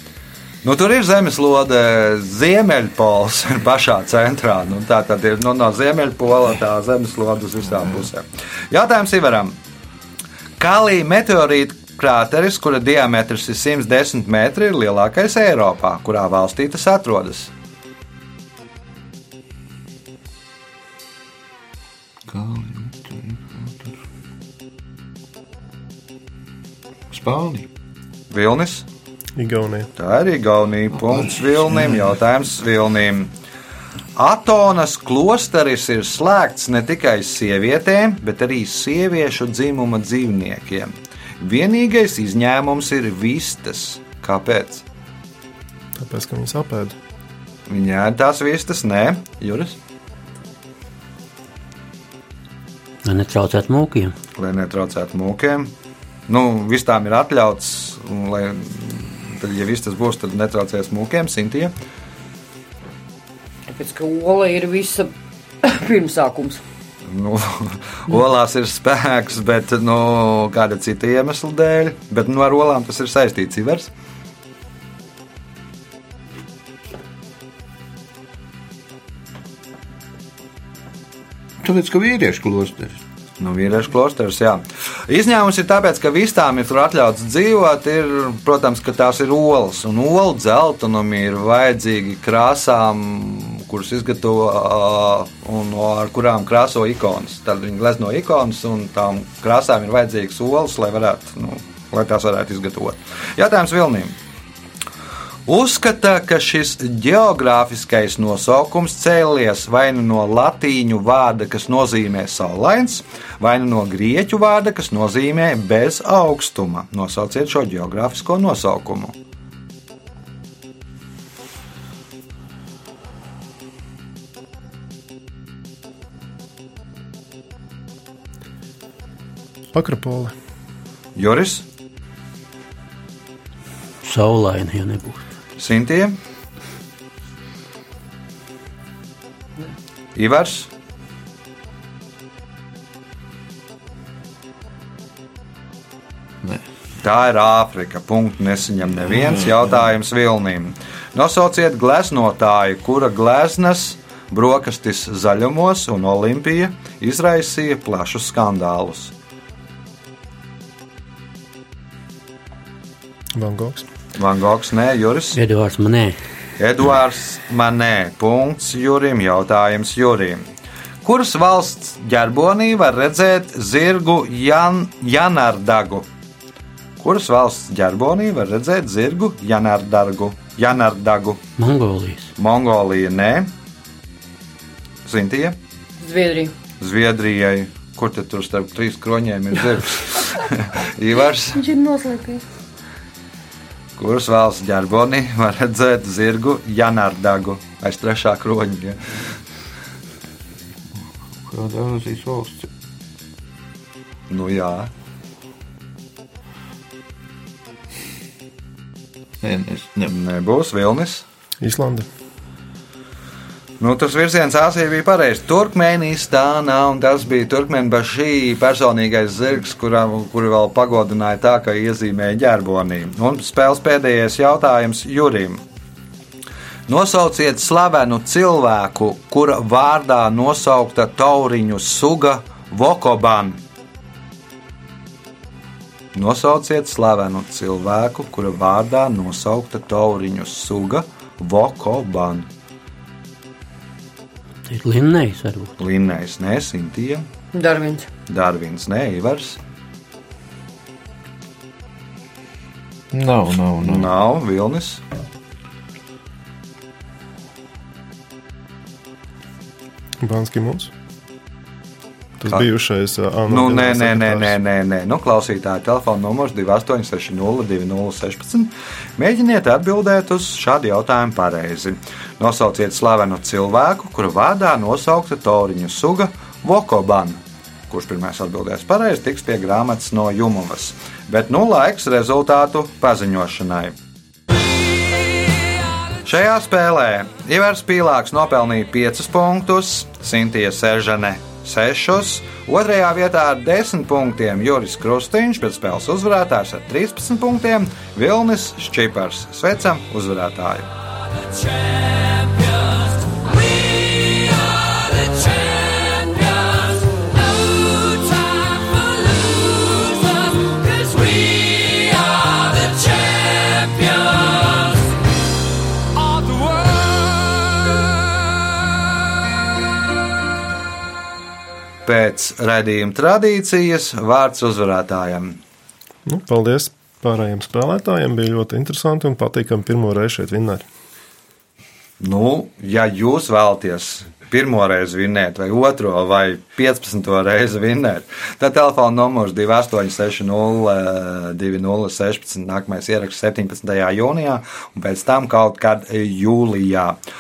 Nu, tur ir zemeslode, ziemeļpols ir pašā centrā. Nu, tā tad ir nu, no ziemeļpola tā zemeslode uz visām pusēm. Jautājums Ivaram. Kalija meteorīta krāteris, kura diametrs ir 110 metri, ir lielākais Eiropā. Kurā valstī tas atrodas? Spānija. Vilnis. Igaunija. Tā ir Igaunija. Punkts Vilnim. Jautājums Vilnim. Atonas klosteris ir slēgts ne tikai sievietēm, bet arī sieviešu dzimuma dzīvniekiem. Vienīgais izņēmums ir vistas. Kāpēc? Tāpēc, ka viņas apēda. Viņa ēd tās vistas, nē, Juris, Lai netraucētu mūkiem. lai netraucētu mūkiem. Nu, vistām ir atļauts, un lai, tad, ja vistas būs, tad netraucēs mūkiem, Sintīja. Tāpēc, ka ola ir visa pirmsākums. Nu, olās ir spēks, bet nu, kāda cita iemesla dēļ. Bet nu, ar olām tas ir saistīts. Ivers. Tāpēc, ka vīriešu klosteris. Nu, vīriešu klosteris, jā. Izņēmums ir tāpēc, ka vistām ir tur atļauts dzīvot. Ir, protams, ka tās ir olas. Un olu dzeltenumi ir vajadzīgi krāsām, kuras izgatavo un ar kurām krāso ikonas. Tad viņi glezno ikonas, un tām krāsām ir vajadzīgas olas, lai, varētu, nu, lai tās varētu izgatavot. Jautājums Vilnīm. Uzskata, ka šis geogrāfiskais nosaukums cēlies vai nu no latīņu vārda, kas nozīmē saulains, vai nu no grieķu vārda, kas nozīmē bez augstuma. Nosauciet šo geogrāfisko nosaukumu. Akropole. Joris, Saulaini, ja nebūtu. Sintie, Ivars, Nē. Tā ir Āfrika. Punktu nesaņem neviens jautājums Vilnīm. Nosauciet gleznotāju, kura gleznas brokastis zaļumos un Olimpija izraisīja plašus skandālus. Van Gogs. Van Gogs, nē, Juris. Edvards Manē. Edvards Manē. Punkts Jurim. Jautājums Jurim. Kuras valsts ģerbonī var redzēt zirgu Jan Janardagu? Kuras valsts ģerbonī var redzēt zirgu Janardagu? Janardagu. Mongolijas. Mongolija nē. Zintija. Zviedrija. Zviedrijai. Kur tad tur starp trīs kroņiem ir zirgs? Ivars. Viņš ir noslēpies. Kuras valsts ģerbonī var redzēt zirgu Janardagu aiz trešā kroņa? Ja? Kāda Azijas valsts? Nu jā. Nē, es ne, Nebūs Vilnis. Īslanda. Nu, tas virziens Āzijā bija pareizs. Turkmenistānā, tas bija Turkmenbašī personīgais zirgs, kuru vēl pagodināja tā, ka iezīmēja ģerbonī. Un spēles pēdējais jautājums Jurim. Nosauciet slavenu cilvēku, kura vārdā nosaukta tauriņu suga Vokoban. Nosauciet slavenu cilvēku, kura vārdā nosaukta tauriņu suga Vokoban. Ir Linnējs varbūt. Linnējs, nē, Sintija, Darvins. Dārvins, nē, Ivars. nav, nav, nav. Nav Vilnis. Banski mums. Tas Kā? bijušais uh, ANO Nu, nē, nē, nē, nē, nē, nē. Nu, klausītāji, telefona numurs 2860, Mēģiniet atbildēt uz šādu jautājumu pareizi. Nosauciet slavenu cilvēku, kura vārdā nosaukta tauriņu suga Vokoban. Kurš pirmais atbildēs pareizi, tiks pie grāmatas no Jumovas. Bet nu laiks rezultātu paziņošanai. Šajā spēlē Ivars Pīlāks nopelnīja 5 punktus, Sintīna Seržane 6, otrajā vietā ar 10 punktiem Juris Krustīņš, bet spēles uzvarētājs ar 13 punktiem Vilnis Čipars. Sveicam uzvarētāju! Pēc raidījuma tradīcijas vārds uzvarētājam. Nu, paldies pārējiem spēlētājiem. Bija ļoti interesanti un patīkami pirmo reizi šeit vinnēt. Nu, ja jūs vēlaties pirmo reizi vinnēt, vai otro, vai 15. reizi vinnēt, tad telefona numurs 2860, 2016, nākamais ieraksts 17. jūnijā un pēc tam kaut kad jūlijā.